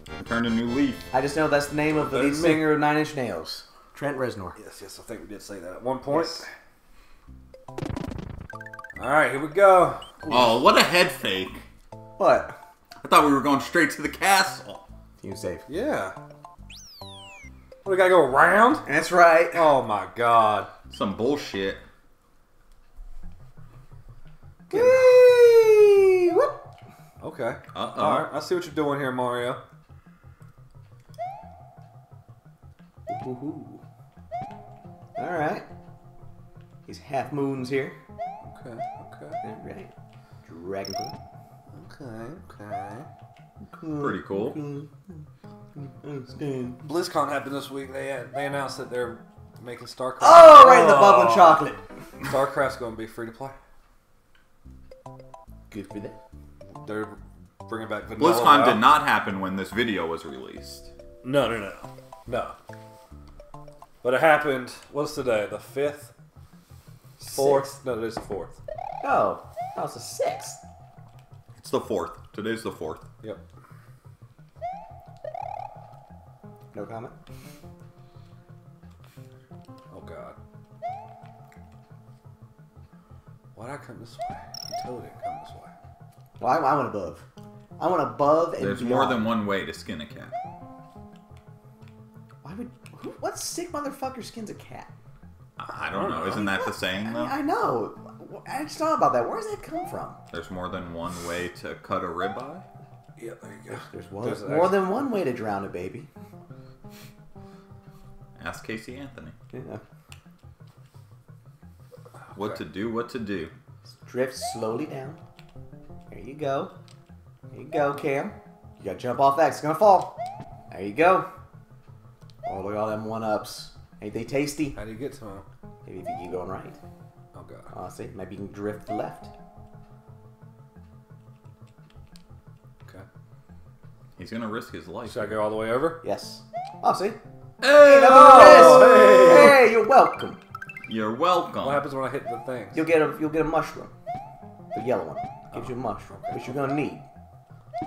Turn a new leaf. I just know that's the name of the lead That's me. singer of Nine Inch Nails. Trent Reznor. Yes, yes, I think we did say that at one point. All right, here we go. Oh, what a head fake. What? I thought we were going straight to the castle. You safe. Yeah. What, we gotta go around? That's right. Oh my god. Some bullshit. Whee! Whoop. Okay. Uh-oh. All right, I see what you're doing here, Mario. Woohoo. All right. These half moons here. Okay, okay, All right. Dragon Boat. okay, okay. Pretty cool. Mm, BlizzCon happened this week. They uh, they announced that they're making StarCraft. Oh, right in the bubbling Oh. chocolate. StarCraft's going to be free to play. Good for them. They're bringing back vanilla. BlizzCon did not happen when this video was released. No, no, no, no. But it happened. What's today? The fifth, fourth? No, it is the fourth. Oh, that was the sixth. It's the fourth. Today's the fourth. Yep. No comment. Oh God. Why'd I come this way? You totally didn't come this way. Well, I, I went above. I went above and There's beyond. more than one way to skin a cat. Why would? Who, what sick motherfucker skins a cat? I don't know. Isn't that the saying I, though? I know. I just thought about that. Where does that come from? There's more than one way to cut a ribeye. Yeah, there you go. There's one, There's more than one way to drown a baby. Ask Casey Anthony. Yeah. What to do? What to do? Drift slowly down. There you go. There you go, Cam. You gotta jump off that. It's gonna fall. There you go. Oh, look at all them one ups. Ain't they tasty? How do you get to them? Maybe if you keep going right. Oh God. Oh, see, maybe you can drift left. Okay. He's gonna risk his life. Should I go all the way over? Yes. Oh, see. Hey, Oh, hey. you're welcome. You're welcome. What happens when I hit the thing? You'll get a you'll get a mushroom. The yellow one oh. gives you a mushroom, which you're gonna need.